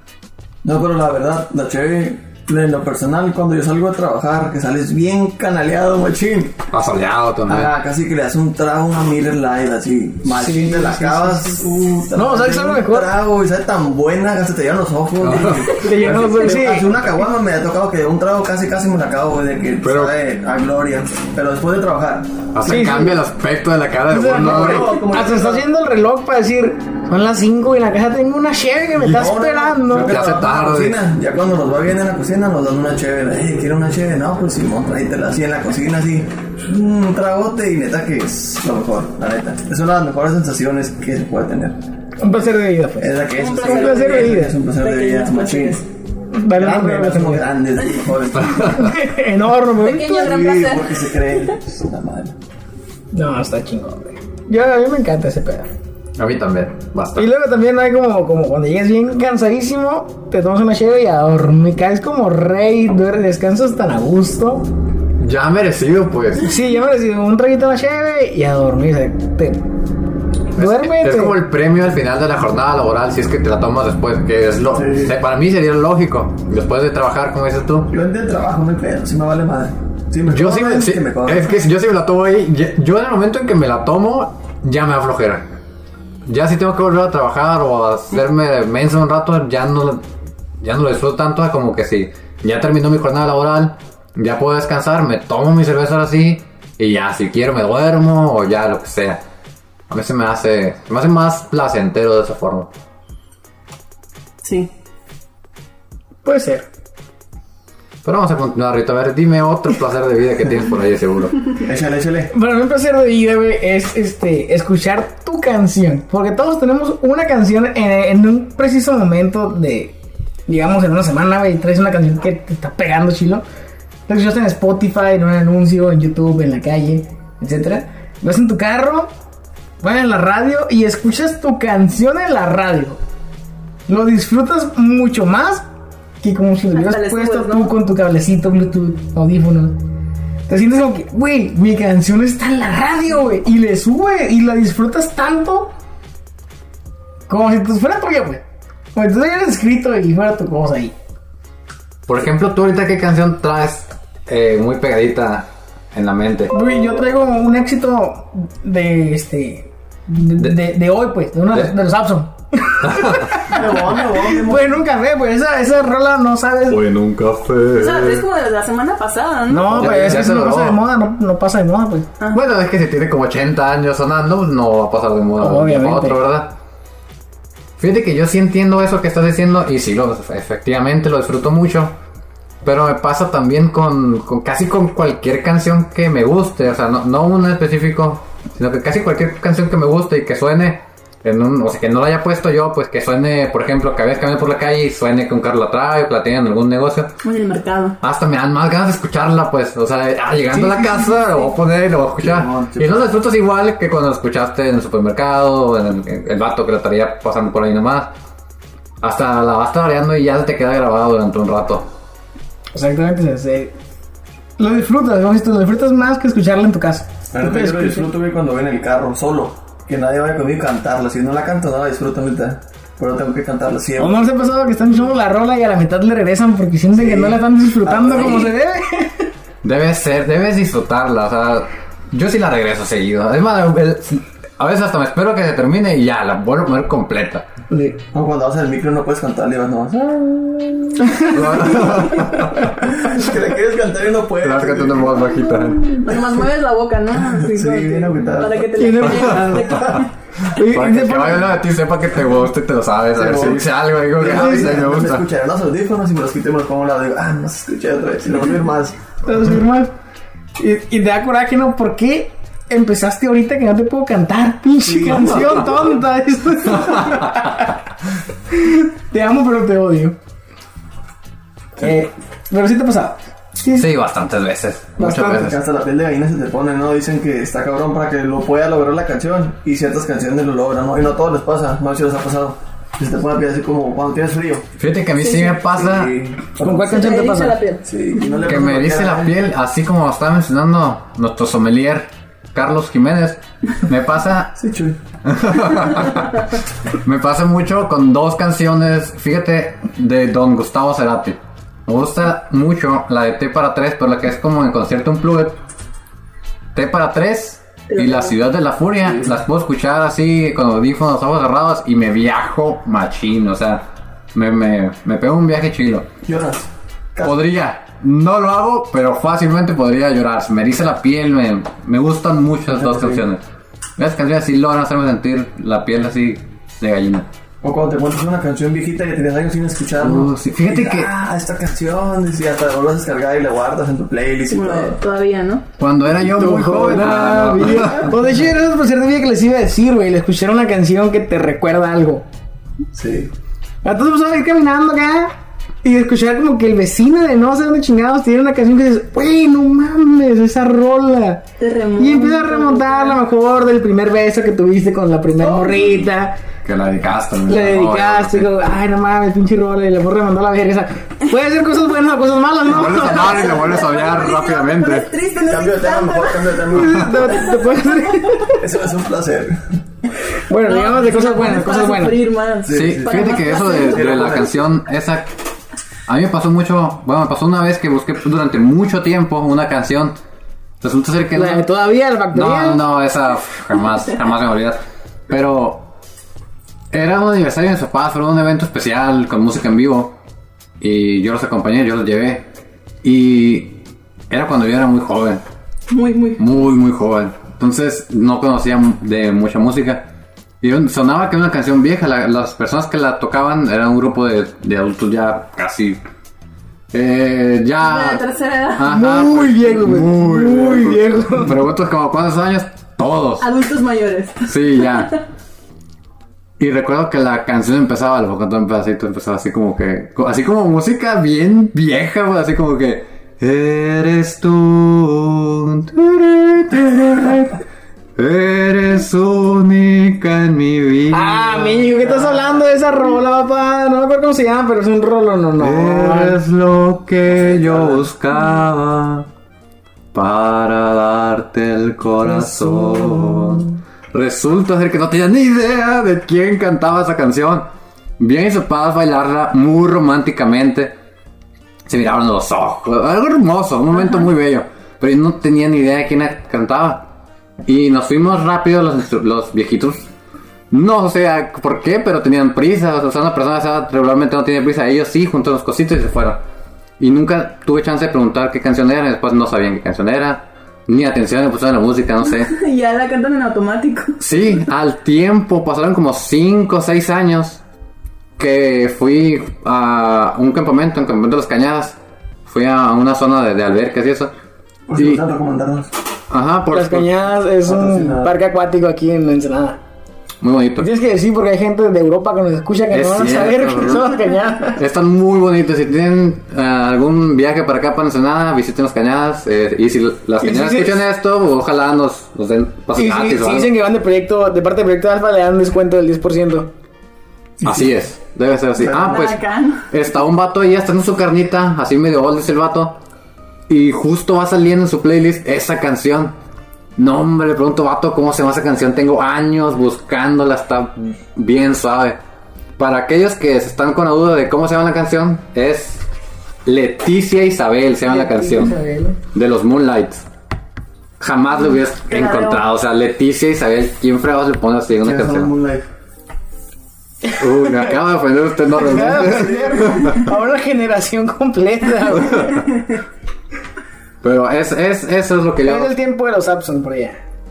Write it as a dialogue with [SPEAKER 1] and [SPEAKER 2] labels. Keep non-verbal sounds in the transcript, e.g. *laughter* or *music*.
[SPEAKER 1] No, pero la verdad, la Chevy, en lo personal, cuando yo salgo a trabajar, que sales bien canaleado, machín.
[SPEAKER 2] Pasoleado también.
[SPEAKER 1] Ah, casi que le das un trago a una Miller Light, así. Machín,
[SPEAKER 3] Sí,
[SPEAKER 1] te la
[SPEAKER 3] sí,
[SPEAKER 1] acabas.
[SPEAKER 3] sí, sí.
[SPEAKER 1] puta,
[SPEAKER 3] No, ¿sabes
[SPEAKER 1] un
[SPEAKER 3] algo mejor?
[SPEAKER 1] trago y sabe tan buena, que hasta te llegan los ojos.
[SPEAKER 3] Te llenan los ojos, sí.
[SPEAKER 1] Hace una caguama me ha tocado que de un trago casi casi me la acabo, güey, de que
[SPEAKER 2] Pero-
[SPEAKER 1] sabe a gloria. Pero después de trabajar,
[SPEAKER 2] Hasta
[SPEAKER 3] Sí, sí.
[SPEAKER 2] cambia el aspecto de la cara de
[SPEAKER 3] O sea,
[SPEAKER 2] uno.
[SPEAKER 3] no,
[SPEAKER 2] güey.
[SPEAKER 1] no, como-
[SPEAKER 3] Hasta está haciendo el reloj para decir, son las cinco y en la casa tengo una cheve que me está
[SPEAKER 1] No, no,
[SPEAKER 3] esperando.
[SPEAKER 1] creo que
[SPEAKER 2] Ya hace
[SPEAKER 1] trabajamos
[SPEAKER 2] tarde.
[SPEAKER 1] en la cocina. Ya cuando nos va bien en la cocina, nos dan una chévere. Eh, quiero una chévere. No, pues Simón, tráetela así en la cocina, así. Un tragote y neta que es lo mejor, la neta. Es una de las mejores sensaciones que se puede tener.
[SPEAKER 3] Un placer de vida, pues.
[SPEAKER 1] Es la que es.
[SPEAKER 4] Un
[SPEAKER 1] así.
[SPEAKER 4] placer
[SPEAKER 3] de vida.
[SPEAKER 1] Es un placer de vida,
[SPEAKER 4] Pequeños
[SPEAKER 1] es machín.
[SPEAKER 4] placeres.
[SPEAKER 3] Dale una
[SPEAKER 1] Grande, no
[SPEAKER 3] abrazo,
[SPEAKER 1] somos
[SPEAKER 3] güey.
[SPEAKER 1] grandes, los
[SPEAKER 2] *laughs*
[SPEAKER 1] mejores.
[SPEAKER 3] *laughs* Enorme. güey.
[SPEAKER 4] Pequeño gran
[SPEAKER 1] Sí,
[SPEAKER 4] placer.
[SPEAKER 1] porque se cree.
[SPEAKER 3] *laughs*
[SPEAKER 1] Es una madre.
[SPEAKER 3] No, está chingón, güey. Yo, a mí me encanta ese pedo.
[SPEAKER 2] A mí también, basta.
[SPEAKER 3] Y luego también hay como, como cuando llegas bien cansadísimo, te tomas una cheve y a dormir. Caes como rey, duer- descansas tan a gusto.
[SPEAKER 2] Ya merecido, pues.
[SPEAKER 3] Sí, yo me decido un traguito de la cheve y a dormir. o sea, Te... Duerme.
[SPEAKER 2] Es
[SPEAKER 3] te-
[SPEAKER 2] como el premio al final de la jornada laboral, si es que te la tomas después, que es lo...
[SPEAKER 1] Sí.
[SPEAKER 2] se- Para mí sería lógico, después de trabajar, como dices tú.
[SPEAKER 1] Yo en el trabajo me pedo, si me vale madre. Si me
[SPEAKER 2] Yo sí,
[SPEAKER 1] cobran,
[SPEAKER 2] me, sí,
[SPEAKER 1] que me
[SPEAKER 2] *laughs*
[SPEAKER 1] cobran.
[SPEAKER 2] es que yo sí me la tomo ahí. ya- Yo en el momento en que me la tomo, ya me da flojera. Ya si tengo que volver a trabajar o a hacerme mensa un rato, ya no, ya no lo disfruto tanto como que si ya terminó mi jornada laboral, ya puedo descansar, me tomo mi cerveza ahora sí y ya si quiero me duermo o ya lo que sea. A mí se me hace, se me hace más placentero de esa forma.
[SPEAKER 4] Sí.
[SPEAKER 3] Puede ser.
[SPEAKER 2] Pero vamos a continuar, Rito. A ver, dime otro placer de vida que tienes por ahí, seguro.
[SPEAKER 1] Échale, échale.
[SPEAKER 3] Para mí un placer de vida, güey, es este, escuchar tu canción. Porque todos tenemos una canción en, en un preciso momento de, digamos, en una semana, güey, traes una canción que te está pegando chilo. La escuchaste en Spotify, en un anuncio, en YouTube, en la calle, etc. Vas en tu carro, vas en la radio y escuchas tu canción en la radio. Lo disfrutas mucho más que como si lo hubieras
[SPEAKER 4] Hasta le subes,
[SPEAKER 3] puesto
[SPEAKER 4] ¿no?
[SPEAKER 3] tú con tu cablecito, Bluetooth, audífonos. Te sientes como que, güey, mi canción está en la radio, güey. Y le sube y la disfrutas tanto como si tú- fuera tuya, güey. Como si tú hubieras escrito y fuera tu cosa ahí.
[SPEAKER 2] Por ejemplo, tú ahorita qué canción traes eh, muy pegadita en la mente.
[SPEAKER 3] Güey, yo traigo un éxito de este. De, de- de hoy, pues, de uno de,
[SPEAKER 2] ¿De?
[SPEAKER 3] de los Samsung.
[SPEAKER 1] Me voy, me voy, me voy.
[SPEAKER 3] Pues nunca ve, pues, esa, esa rola no sabes.
[SPEAKER 2] en un
[SPEAKER 4] O sea, es
[SPEAKER 2] café.
[SPEAKER 4] como de la semana pasada, ¿no?
[SPEAKER 3] No,
[SPEAKER 2] Ya-
[SPEAKER 3] pues, es
[SPEAKER 2] ya
[SPEAKER 3] que
[SPEAKER 2] se
[SPEAKER 3] eso no
[SPEAKER 2] logró.
[SPEAKER 3] pasa de moda, no, no pasa de moda, pues.
[SPEAKER 2] Bueno, es que si tiene como 80 años sonando, no va a pasar de moda
[SPEAKER 3] Obviamente.
[SPEAKER 2] a otro, ¿verdad? Fíjate que yo sí entiendo eso que estás diciendo y sí, lo, efectivamente lo disfruto mucho. Pero me pasa también con, con casi con cualquier canción que me guste, o sea, no, no una en específico, sino que casi cualquier canción que me guste y que suene, en un, o sea, que no la haya puesto yo, pues que suene, por ejemplo, que a veces camino por la calle y suene con Carla Trae o que la tengan en algún negocio,
[SPEAKER 4] En el mercado.
[SPEAKER 2] hasta me dan más ganas de escucharla, pues. O sea, ah, llegando a la casa, lo voy a poner y lo voy a escuchar.
[SPEAKER 1] Simón,
[SPEAKER 2] y no lo disfrutas igual que cuando lo escuchaste en el supermercado, o en el, en el vato que lo estaría pasando por ahí nomás. Hasta la vas tarareando y ya se te queda grabado durante un rato.
[SPEAKER 3] Exactamente, se- lo disfrutas, como si tú lo disfrutas más que escucharla en tu casa.
[SPEAKER 1] Pero
[SPEAKER 3] Pues,
[SPEAKER 1] yo lo disfruto, güey, cuando voy en el carro, solo. Que nadie vaya conmigo a cantarla. Si no la canto, no la disfruto ahorita. Pero tengo que cantarla
[SPEAKER 3] ¿O
[SPEAKER 1] siempre.
[SPEAKER 3] no les ha pasado que están escuchando la rola y a la mitad le regresan porque sienten que no la están disfrutando como se debe?
[SPEAKER 2] Debes ser, debes disfrutarla, o sea, yo sí la regreso seguido. Además, a veces hasta me espero que se termine y ya, la vuelvo a poner completa.
[SPEAKER 1] Sí. O cuando vas al micro no puedes cantar, le vas
[SPEAKER 2] *laughs*
[SPEAKER 1] nomás. que le quieres cantar y no puedes.
[SPEAKER 2] Estás cantando en voz bajita.
[SPEAKER 4] Nomás mueves la boca, ¿no? Así,
[SPEAKER 1] Sí,
[SPEAKER 4] como que-
[SPEAKER 1] bien aguitada.
[SPEAKER 4] Para que te
[SPEAKER 3] Y
[SPEAKER 4] le
[SPEAKER 3] no-
[SPEAKER 4] *laughs*
[SPEAKER 3] Oye,
[SPEAKER 2] Para
[SPEAKER 3] y
[SPEAKER 2] que
[SPEAKER 3] se
[SPEAKER 2] el que
[SPEAKER 3] pone-
[SPEAKER 2] vaya a de ti sepa que te gusta y te lo sabes. A ver si dice algo. Digo que, ay, *laughs*
[SPEAKER 1] Sí,
[SPEAKER 2] me
[SPEAKER 1] no me
[SPEAKER 2] gusta.
[SPEAKER 1] escucharán los audífonos y me los quito y me los pongo a un lado. Digo, ah, no se escucha otra vez. Y lo voy a oír más.
[SPEAKER 3] Todos firmas. Y, y te da coraje, ¿no? ¿Por qué empezaste ahorita que no te puedo cantar? Pinche canción tonta. *laughs* Esto es- te amo, pero te odio. Eh, pero sí te ha pasado. Sí,
[SPEAKER 2] Sí, bastantes veces. Muchas
[SPEAKER 3] Bastante.
[SPEAKER 1] Que
[SPEAKER 2] veces.
[SPEAKER 1] hasta la piel de gallina se te pone, ¿no? Dicen que está cabrón para que lo pueda lograr la canción. Y ciertas canciones lo logran, ¿no? Y no a todos les pasa. No sé si les ha pasado. Se te pone la piel así como cuando tienes frío.
[SPEAKER 2] Fíjate que a mí sí, me pasa
[SPEAKER 1] Y-
[SPEAKER 3] ¿Con cuál canción te
[SPEAKER 4] eriza
[SPEAKER 3] pasa?
[SPEAKER 4] la piel.
[SPEAKER 1] Sí, y no le
[SPEAKER 2] Ah. que
[SPEAKER 1] pasa
[SPEAKER 2] me
[SPEAKER 1] cualquiera,
[SPEAKER 2] dice la
[SPEAKER 1] ¿eh?
[SPEAKER 2] piel, así como estaba mencionando nuestro sommelier, Carlos Jiménez. Me pasa
[SPEAKER 1] Sí, chuy.
[SPEAKER 2] Me pasa mucho con dos canciones, fíjate, de Don Gustavo Cerati. Me gusta mucho la de T para 3, pero la que es como en concierto Unplugged. T para 3 y La Ciudad de la Furia. Las puedo escuchar así con los audífonos, los ojos cerrados y me viajo machín. O sea, me, me, me pego un viaje chilo.
[SPEAKER 1] Lloras.
[SPEAKER 2] Podría, no lo hago, pero fácilmente podría llorar. Se Me eriza la piel, me, me gustan mucho las dos canciones. Las canciones sí logran hacerme sentir la piel así de gallina.
[SPEAKER 1] O cuando te encuentras una canción viejita que tenías años sin escuchar. ¿no?
[SPEAKER 2] Uh, sí. Fíjate
[SPEAKER 1] Y,
[SPEAKER 2] que-
[SPEAKER 1] Ah, esta canción. Y sí, hasta la vuelves a descargar y la guardas en tu playlist y
[SPEAKER 4] Bueno,
[SPEAKER 1] todo.
[SPEAKER 4] todavía, ¿no?
[SPEAKER 2] Cuando era yo muy joven. ah, no.
[SPEAKER 3] O de hecho, era una tercera día que les iba a decir, güey. Le escucharon una canción que te recuerda algo.
[SPEAKER 1] Sí.
[SPEAKER 3] Entonces vamos a ir caminando acá y escuchar como que el vecino de no sé dónde chingados tiene una canción que dices, güey, no mames, esa rola.
[SPEAKER 4] Te remonta.
[SPEAKER 3] Y empieza a remontar a lo mejor del primer beso que tuviste con la primera morrita.
[SPEAKER 2] *laughs* Que la dedicaste. ¿no?
[SPEAKER 3] Le dedicaste, y
[SPEAKER 2] Obvio,
[SPEAKER 3] como, ay, no mames, pinche rola. Y la morra mandó a la verga. O sea, puede ser cosas buenas o cosas malas,
[SPEAKER 2] Te vuelves a
[SPEAKER 3] ¿no?
[SPEAKER 2] amar y la vuelves a odiar
[SPEAKER 4] Te pones
[SPEAKER 2] rápidamente.
[SPEAKER 4] triste, no
[SPEAKER 1] Cambio de
[SPEAKER 4] sé
[SPEAKER 1] tema,
[SPEAKER 4] tanto.
[SPEAKER 1] mejor cambio de tema.
[SPEAKER 3] *laughs* Te- te puede ser-
[SPEAKER 1] Eso es un placer.
[SPEAKER 3] Bueno, digamos de
[SPEAKER 4] No,
[SPEAKER 3] cosas
[SPEAKER 4] te
[SPEAKER 3] buenas,
[SPEAKER 4] pones
[SPEAKER 3] cosas
[SPEAKER 4] para
[SPEAKER 3] buenas.
[SPEAKER 4] sufrir más.
[SPEAKER 2] Sí,
[SPEAKER 1] sí.
[SPEAKER 2] fíjate que eso de, de la canción esa. A mí me pasó mucho. Bueno, me pasó una vez que busqué durante mucho tiempo una canción. Resulta ser que
[SPEAKER 3] La de
[SPEAKER 2] no.
[SPEAKER 3] todavía, la factoría.
[SPEAKER 2] No, no, esa pf, jamás, jamás me olvidas. Pero era un aniversario de mis papás, fue un evento especial con música en vivo. Y yo los acompañé, yo los llevé. Y era cuando yo era muy joven.
[SPEAKER 4] Muy, muy.
[SPEAKER 2] muy, muy joven. Entonces no conocía m- de mucha música. Y un- sonaba que era una canción vieja. la- las personas que la tocaban eran un grupo de, de adultos ya casi. eh, ya.
[SPEAKER 4] De la tercera edad.
[SPEAKER 2] Ajá,
[SPEAKER 3] Muy
[SPEAKER 2] pues,
[SPEAKER 3] viejo, güey.
[SPEAKER 2] Muy,
[SPEAKER 3] Muy viejo.
[SPEAKER 2] Preguntas como cuántos años. Todos.
[SPEAKER 4] Adultos mayores. *laughs*
[SPEAKER 2] Sí, ya. Y recuerdo que la canción empezaba, a lo mejor un pedacito, empezaba así como que, co- así como música bien vieja, güey, así como que, eres tú, tere, tere, eres única en mi vida.
[SPEAKER 3] Ah, amigo, ¿qué estás hablando de esa rola, papá? No me acuerdo cómo se llama, pero es un rolo, no, no.
[SPEAKER 2] Eres lo que yo buscaba para darte el corazón. Resulta ser que no tenía ni idea de quién cantaba esa canción. Bien y papás bailarla muy románticamente. Se miraban los ojos. Algo hermoso, un momento muy bello. Pero yo no tenía ni idea de quién la cantaba. Y nos fuimos rápido los, instru- los viejitos. No sé a- por qué, pero tenían prisa. O sea, una persona esa regularmente no tiene prisa. Ellos sí, juntaron los cositos y se fueron. Y nunca tuve chance de preguntar qué canción era. Y después no sabían qué canción era. Ni atención le pusieron a la música,
[SPEAKER 3] *laughs*
[SPEAKER 2] no sé.
[SPEAKER 4] Y ya la cantan en automático.
[SPEAKER 2] Sí, al tiempo pasaron como 5 o 6 años que fui a un campamento, en Campamento de las Cañadas. Fui a una zona de, de albercas y eso.
[SPEAKER 1] Por
[SPEAKER 2] Y-
[SPEAKER 1] si gustan recomendarnos.
[SPEAKER 2] ajá, por
[SPEAKER 3] Las Cañadas es un parque acuático aquí en Ensenada.
[SPEAKER 2] Muy bonito.
[SPEAKER 3] Tienes que decir porque hay gente de Europa que nos escucha que
[SPEAKER 2] Es
[SPEAKER 3] no van a
[SPEAKER 2] cierto,
[SPEAKER 3] saber qué
[SPEAKER 2] bro.
[SPEAKER 3] son las Cañadas.
[SPEAKER 2] *laughs* Están muy bonitos. Si tienen eh, algún viaje para acá, para Ensenada, visiten las cañadas. eh, y si l- las
[SPEAKER 3] Y si
[SPEAKER 2] cañadas
[SPEAKER 3] se-
[SPEAKER 2] escuchan esto, ojalá nos, nos den pases
[SPEAKER 3] Y si,
[SPEAKER 2] gratis o
[SPEAKER 3] si
[SPEAKER 2] algo.
[SPEAKER 3] dicen que van de proyecto, de parte de Proyecto Alfa, le dan descuento del 10%.
[SPEAKER 2] Así es, debe ser así. Ah, pues
[SPEAKER 4] Bacán.
[SPEAKER 2] está un vato ahí, está en su carnita, así medio old es el vato. Y justo va saliendo en su playlist esa canción. No, hombre, le pregunto, vato, ¿cómo se llama esa canción? Tengo años buscándola, está bien suave. Para aquellos que están con la duda de cómo se llama la canción, es Leticia Isabel, se llama Ah, la canción.
[SPEAKER 3] Isabel.
[SPEAKER 2] De los Moonlights. jamás lo hubieras
[SPEAKER 4] Claro.
[SPEAKER 2] encontrado. O sea, Leticia Isabel, ¿quién fregados le pone así una
[SPEAKER 1] Sí, son
[SPEAKER 2] canción?
[SPEAKER 1] Moonlight.
[SPEAKER 2] Uy, *laughs* me acaba de ofender usted, no realmente.
[SPEAKER 3] Ah, pues Ahora generación
[SPEAKER 2] *laughs*
[SPEAKER 3] completa, güey.
[SPEAKER 2] Pero es, es, eso es lo que yo.
[SPEAKER 3] Era el tiempo de los Abson por allá.